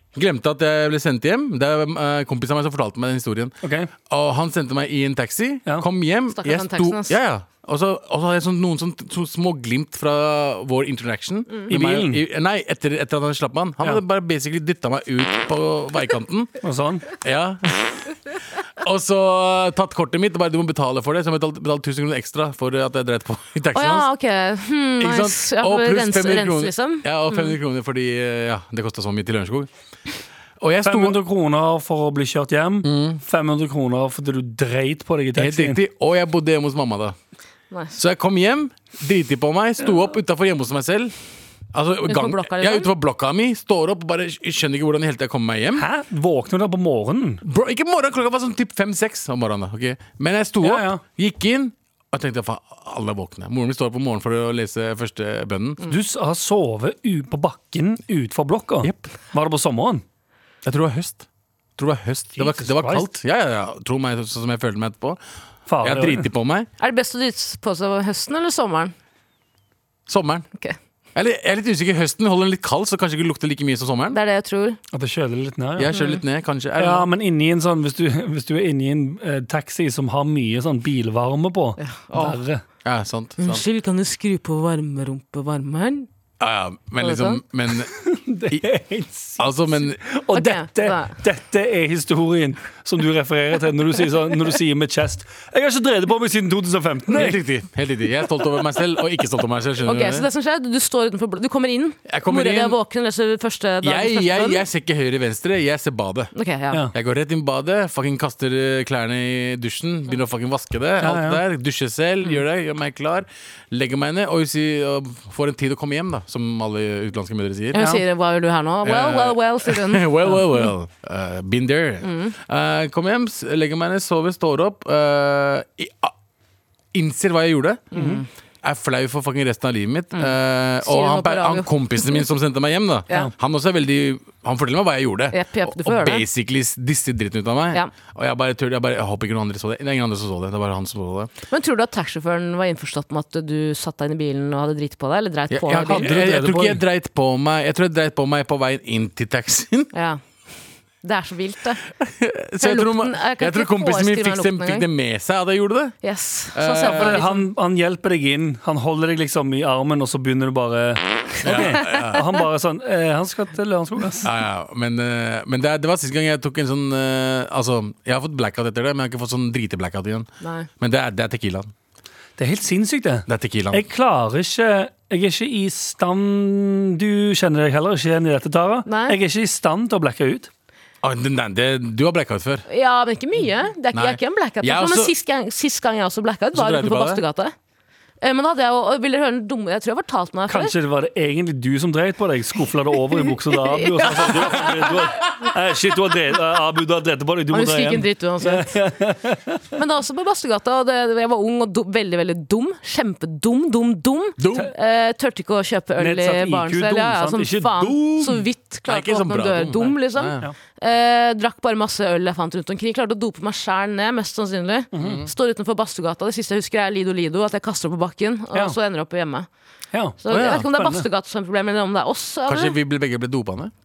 Glemte at jeg ble sendt hjem. Det er eh, kompisen av meg som fortalte meg den historien. ok Og han sendte meg i en taxi. Ja. Kom hjem. Stakkars Jeg den sto, taxien, ass. ja, ja. Og så og så hadde jeg sånn, noen sånn, så små glimt fra vår interaction. I Meg- bilen? i- nei, etter, etter at han slapp meg. Han Ja. hadde bare basically dytta meg ut på veikanten. Og sånn. Ja Og så eh, tatt kortet mitt. og Bare, du må betale for det. Så jeg betalte betalte 1000 kroner ekstra for at jeg dreit på i Å taxien ja, hans. ok. Hmm, Ikke sant? nice. Ja, og for pluss rens, 500 rens, kroner. liksom. Ja, og 500 kroner fordi eh, ja, det kosta så mye til Lørenskog. Og jeg sto 500 kroner for å bli kjørt hjem. 500 kroner fordi du dreit på deg i Helt taxien. riktig. Og jeg bodde hjemme hos mamma da. Nice. Så jeg kom hjem, driti på meg, sto opp utafor hjemme hos meg selv. Altså, gang, blokka, liksom? jeg er utenfor blokka mi, står opp og bare skjønner ikke hvordan i hele tatt jeg kommer meg hjem. Hæ? Våkner du da på morgenen? Bro, ikke morgen, klokka var sånn typ fem-seks om morgenen. da, ok? Men jeg sto opp, Ja, ja. gikk inn, og jeg tenkte faen, alle er våkne. Moren min står opp om morgenen for å lese første bønnen. Mm. Du s- har sovet u på bakken utenfor blokka. Var det på sommeren? Jeg tror det var høst. Jeg tror det var høst. Det var, Jesus det var kaldt. Christ. Ja, ja, ja. Tro meg, sånn som jeg følte meg etterpå. Faen, Jeg har driti på meg. Er det best å drite på seg høsten eller sommeren? Sommeren. Ok. Eller, jeg er litt usikker. Høsten holder den litt kald, så kanskje ikke lukter like mye som sommeren. Det er det jeg tror. At det kjøler litt ned? Ja. Jeg kjører litt ned, kanskje. Er det Ja, noe? men inni en sånn, hvis du, hvis du er inni en eh, taxi som har mye sånn bilvarme på Verre. ja, sant. sant. Unnskyld, kan du skru på varmerumpevarmeren? Ja, ja, Var men det liksom Men, Det er helt sykt. altså, men Og Ok, dette, da. dette er historien som du refererer til når du sier, sånn, når du sier med chest Jeg har ikke drevet på meg siden 2015. Helt jeg. riktig. helt riktig Jeg er stolt over meg selv, og ikke stolt over meg selv. Skjønner Ok, så du det som skjer, du, du står utenfor blå- Du kommer inn. Jeg kommer Mora di er inn. våken og leser første dagens Jeg, første jeg, bønn. jeg ser ikke høyre-venstre, jeg ser badet. Ok, ja. Ja. Jeg går rett inn i badet, fucking kaster eh, klærne i dusjen, begynner å fucking vaske det. Alt ja. Mm. der, Dusjer selv, gjør det, gjør meg klar. Legger meg ned og, si- og får en tid å komme hjem, da, som alle utenlandske mødre sier. Hun sier 'hva gjør du her nå?' Well, Eh. well, well, sier hun. Mm. Well, well, well. Uh, been there. Uh, kom hjem, s- legger meg ned, sover, står opp. Uh, i, a- innser hva jeg gjorde. Er flau for fucking resten av livet mitt. Uh, Mm. Sier og det han, på per- radio. han kompisen min som sendte meg hjem, da. Ja. Han også er veldig Han forteller meg hva jeg gjorde. Jepp, jepp, du og får gjøre og det. basically s- disser dritten ut av meg. Ja. Og jeg bare tør, jeg bare jeg håper ikke noen andre så det. Det er ingen andre som så det. Det er bare han som så det. Men tror du at taxisjåføren var innforstått med at du satt deg inn i bilen og hadde dritt på deg? Eller dreit Jeg, på jeg, deg i jeg, bilen? jeg, jeg tror på ikke jeg dreit på meg Jeg tror jeg dreit på meg på veien inn til taxien. Ja. Det er så vilt, det. Så jeg tror, lukten- jeg kan jeg tror ikke kompisen min forestille fikk, meg det- lukten fikk det med seg at jeg gjorde det. Yes. Så han ser på det liksom. Han, han hjelper deg inn. Han holder deg liksom i armen, og så begynner du bare Ok. Og han bare sånn eh, Han skal til Lørenskog, ass. Ja, ja, men eh, men det, er- det var siste gang jeg tok en sånn eh, Altså, jeg har fått blackout etter det, men jeg har ikke fått sånn drite-blackout igjen. Nei. Men det er, det er tequilaen. Det er helt sinnssykt, det. Det er tequilaen. Jeg klarer ikke Jeg er ikke i stand Du kjenner deg heller ikke igjen i dette, Tara. Nei. Jeg er ikke i stand til å blacke ut. Ah, den- den- det, du har blackout før. Ja, men ikke mye. Det er ikke, Nei. jeg er ikke en blackout. Jeg person, også- Men sist gang, sist gang jeg også blackout, var dreide ute du på på deg? Bastugata. Eh, Men da hadde jeg jo og Vil dere høre den dumme Jeg tror jeg fortalte meg det før. Kanskje det var det egentlig du som dreit på deg? Skufla det over i buksa til Abu? Og så sa du, du, har- eh, shit, du har dreid, eh, Abu, du har dreid på deg. Du må Han dra husker ikke en igjen. dritt uansett. Men da også på Bastugata. Og det, jeg var ung og do, veldig veldig dum. Kjempedum, dum, dum. Dum! Eh, tørte ikke å kjøpe øl i Nedsatt IQ, baren selv. Ja, ja, dum, sant? som Ikke faen. dum! Så vidt Nei, klarte å ikke åpne sånn en bra dør. Dum, dum, nei. liksom. Ja, ja. Eh, drakk bare masse øl jeg fant rundt omkring. Klarte å dope meg sjæl ned, mest sannsynlig. Mhm. Står utenfor Bastugata. Det siste jeg husker, er Lido Lido. At jeg kaster opp på bakken, og Ja. så ender jeg opp hjemme. Ja. Så jeg vet ikke om det er Spennende. Bastugata som er problemet, eller om det er oss. eller? Kanskje vi ble, begge ble dopa ned?